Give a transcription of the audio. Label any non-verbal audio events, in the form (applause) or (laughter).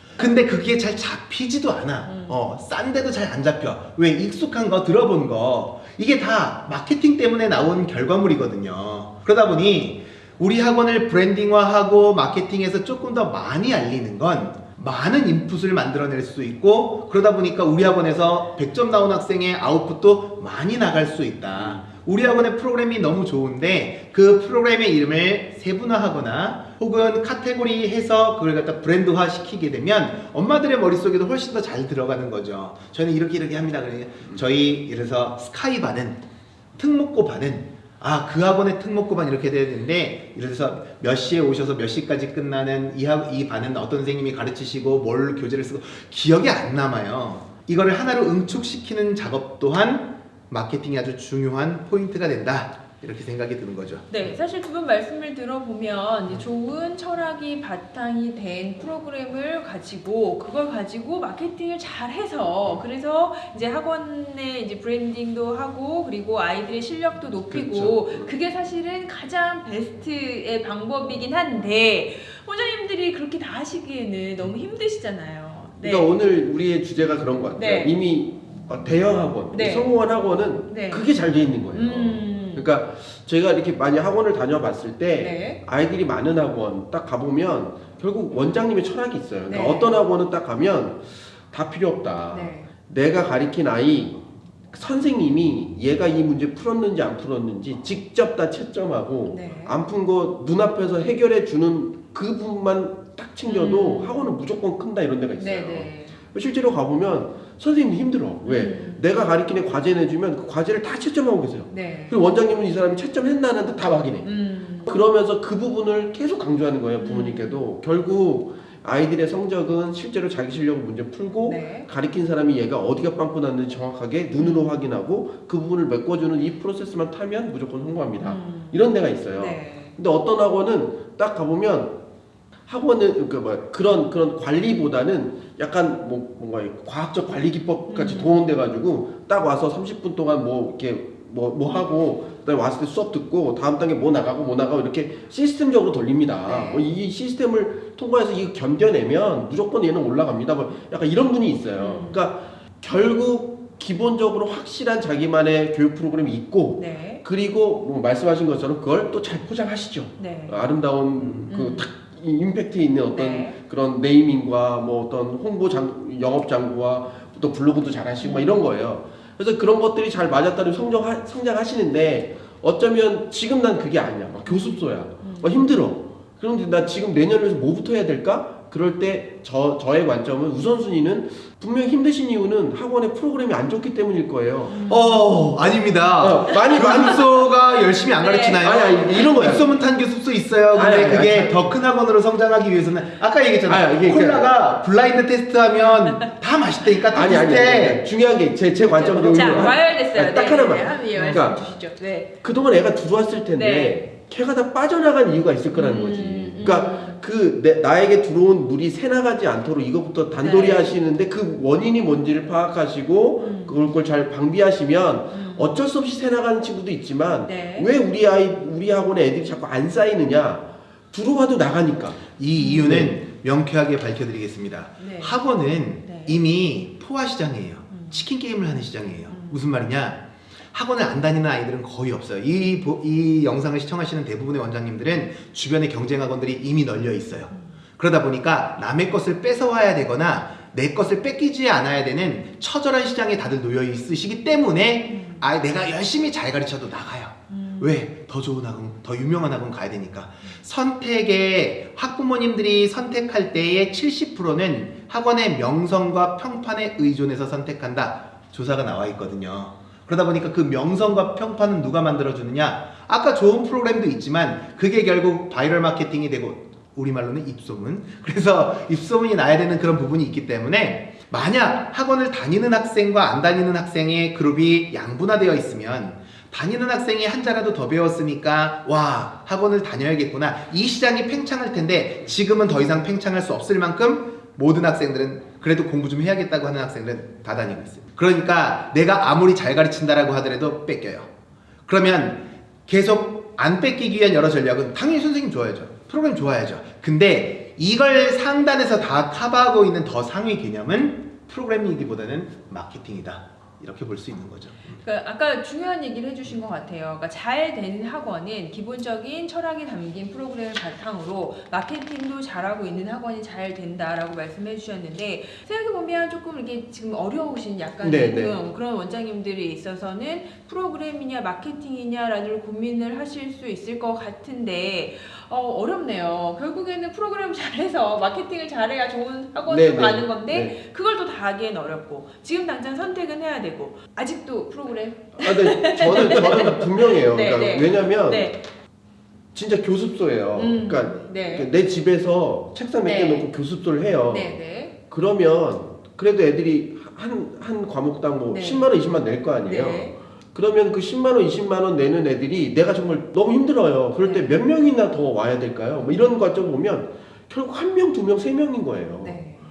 근데 그게 잘 잡히지도 않아. 음. 어, 싼데도 잘 안 잡혀. 왜 익숙한 거, 들어본 거. 이게 다 마케팅 때문에 나온 결과물이거든요. 그러다 보니 우리 학원을 브랜딩화하고 마케팅해서 조금 더 많이 알리는 건 많은 인풋을 만들어낼 수 있고 그러다 보니까 우리 학원에서 100점 나온 학생의 아웃풋도 많이 나갈 수 있다. 우리 학원의 프로그램이 너무 좋은데 그 프로그램의 이름을 세분화하거나 혹은 카테고리 해서 그걸 갖다 브랜드화 시키게 되면 엄마들의 머릿속에도 훨씬 더 잘 들어가는 거죠. 저는 이렇게 이렇게 합니다. 그러니까 저희 예를 들어서 스카이 반은 특목고 반은 아, 그 학원의 특목고반 이렇게 돼야 되는데, 예를 들어서 몇 시에 오셔서 몇 시까지 끝나는 이, 학, 이 반은 어떤 선생님이 가르치시고 뭘 교재를 쓰고 기억이 안 남아요. 이거를 하나로 응축시키는 작업 또한 마케팅이 아주 중요한 포인트가 된다. 이렇게 생각이 드는 거죠. 네, 사실 두 분 말씀을 들어보면 좋은 철학이 바탕이 된 프로그램을 가지고 그걸 가지고 마케팅을 잘 해서 그래서 이제 학원의 이제 브랜딩도 하고 그리고 아이들의 실력도 높이고 그게 사실은 가장 베스트의 방법이긴 한데 원장님들이 그렇게 다 하시기에는 너무 힘드시잖아요. 네. 그러니까 오늘 우리의 주제가 그런 것 같아요. 네. 이미 어, 대형 학원, 네. 성공한 학원은 네. 그게 잘 돼 있는 거예요. 음. 그러니까 제가 이렇게 많이 학원을 다녀봤을 때 네. 아이들이 많은 학원 딱 가보면 결국 원장님의 철학이 있어요. 그러니까 네. 어떤 학원은 딱 가면 다 필요 없다. 네. 내가 가리킨 아이 선생님이 얘가 이 문제 풀었는지 안 풀었는지 직접 다 채점하고 네. 안 푼 거 눈앞에서 해결해 주는 그 부분만 딱 챙겨도 음. 학원은 무조건 큰다 이런 데가 있어요. 네, 네. 실제로 가보면 선생님이 힘들어. 왜? 음. 내가 가리킨 애 과제 내주면 그 과제를 다 채점하고 계세요. 네. 그리고 원장님은 이 사람이 채점했나 안 했나 다 확인해. 음. 그러면서 그 부분을 계속 강조하는 거예요 부모님께도 결국 아이들의 성적은 실제로 자기 실력으로 문제 풀고 네. 가리킨 사람이 얘가 어디가 빵꾸 났는지 정확하게 눈으로 확인하고 그 부분을 메꿔주는 이 프로세스만 타면 무조건 성공합니다 음. 이런 데가 있어요 네. 근데 어떤 학원은 딱 가보면 학원은 그뭐 그런 그런 관리보다는 약간 뭐 뭔가 과학적 관리 기법 같이 음. 동원돼 가지고 딱 와서 30분 동안 뭐 이렇게 뭐 뭐 하고 그다음에 왔을 때 수업 듣고 다음 단계 뭐 나가고 뭐 나가고 이렇게 시스템적으로 돌립니다. 네. 뭐이 시스템을 통과해서 이거 견뎌내면 무조건 얘는 올라갑니다. 뭐 약간 이런 분이 있어요. 음. 그러니까 결국 기본적으로 확실한 자기만의 교육 프로그램이 있고 네. 그리고 뭐 말씀하신 것처럼 그걸 또 잘 포장하시죠. 네. 아름다운 음. 그탁 임팩트 있는 어떤 네. 그런 네이밍과 뭐 어떤 홍보 장 영업 장구와 또 블로그도 잘 하시고 막 이런 거예요. 그래서 그런 것들이 잘 맞았다면 성장 성장하시는데 어쩌면 지금 난 그게 아니야. 막 교습소야. 음. 막 힘들어. 그런데 나 지금 내년을 위해서 뭐부터 해야 될까? 그럴 때 저 저의 관점은 우선순위는 분명 히 힘드신 이유는 학원의 프로그램이 안 좋기 때문일 거예요. 어 아닙니다. 어, 많이 많이 교습소가 열심히 안 네. 가르치나요? 아니, 아니, 이런 거야. 입소문 탄 교습소 있어요. 근데 아니, 아니, 그게 아니. 더 큰 학원으로 성장하기 위해서는 아까 얘기했잖아요. 아니, 이게 콜라가 블라인드 테스트하면 다 맛있다니까 다 아니 아니, 비슷해. 아니, 아니 중요한 게 제 제 관점으로 자, 한- 와열됐어요. 아니, 딱 네, 하나만. 네, 한 예, 말씀 그러니까 주시죠. 네. 그동안 애가 들어왔을 텐데 네. 걔가 다 빠져나간 이유가 있을 거라는 음, 거지. 음. 그러니까 그 내, 나에게 들어온 물이 새나가지 않도록 이것부터 단돌이 네. 하시는데 그 원인이 뭔지를 파악하시고 음. 그걸 걸잘 방비하시면 음. 어쩔 수 없이 새나가는 친구도 있지만 네. 왜 우리 아이 우리 학원에 애들이 자꾸 안 쌓이느냐? 들어와도 나가니까. 이 이유는 명쾌하게 밝혀드리겠습니다. 네. 학원은 네. 이미 포화 시장이에요. 음. 치킨 게임을 하는 시장이에요. 음. 무슨 말이냐? 학원을 안 다니는 아이들은 거의 없어요. 이, 보- 이 영상을 시청하시는 대부분의 원장님들은 주변에 경쟁 학원들이 이미 널려 있어요. 음. 그러다 보니까 남의 것을 뺏어와야 되거나 내 것을 뺏기지 않아야 되는 처절한 시장에 다들 놓여 있으시기 때문에 음. 아 내가 열심히 잘 가르쳐도 나가요. 음. 왜? 더 좋은 학원, 더 유명한 학원 가야 되니까. 선택에 학부모님들이 선택할 때의 70%는 학원의 명성과 평판에 의존해서 선택한다. 조사가 나와 있거든요. 그러다 보니까 그 명성과 평판은 누가 만들어주느냐? 아까 좋은 프로그램도 있지만 그게 결국 바이럴 마케팅이 되고 우리말로는 입소문. (laughs) 그래서 입소문이 나야 되는 그런 부분이 있기 때문에 만약 학원을 다니는 학생과 안 다니는 학생의 그룹이 양분화되어 있으면 다니는 학생이 한 자라도 더 배웠으니까 와 학원을 다녀야겠구나 이 시장이 팽창할 텐데 지금은 더 이상 팽창할 수 없을 만큼 모든 학생들은 그래도 공부 좀 해야겠다고 하는 학생들은 다 다니고 있어요. 그러니까 내가 아무리 잘 가르친다라고 하더라도 뺏겨요. 그러면 계속 안 뺏기기 위한 여러 전략은 당연히 선생님 좋아야죠. 프로그램 좋아야죠. 근데 이걸 상단에서 다 커버하고 있는 더 상위 개념은 프로그래밍이기보다는 마케팅이다 이렇게 볼 수 있는 거죠 그러니까 아까 중요한 얘기를 해주신 것 같아요. 그러니까 잘 되는 학원은 기본적인 철학이 담긴 프로그램을 바탕으로 마케팅도 잘하고 있는 학원이 잘 된다라고 말씀해 주셨는데 생각해 보면 조금 이게 지금 어려우신 약간 네, 네. 그런, 그런 원장님들이 있어서는 프로그램이냐 마케팅이냐라는 고민을 하실 수 있을 것 같은데 어, 어렵네요. 결국에는 프로그램 (laughs) 잘해서 마케팅을 잘해야 좋은 학원으로 네, 네. 가는 건데 네. 그걸 또 다 하기엔 어렵고 지금 당장 선택은 해야 되고 아직도 프로그램 아, 근데 저는 저는 분명해요. 네, 그러니까 네. 왜냐면 네. 진짜 교습소예요. 음, 그러니까 네. 내 집에서 책상 몇 개 네. 놓고 교습소를 해요. 네, 네. 그러면 그래도 애들이 한, 한 과목당 뭐 네. 10만 원, 20만 낼거 아니에요. 네. 그러면 그 10만 원, 20만 원 내는 애들이 내가 정말 너무 힘들어요. 그럴 때 몇 명이나 더 와야 될까요? 뭐 이런 관점 보면 결국 한 명, 두 명, 세 명인 거예요. 네.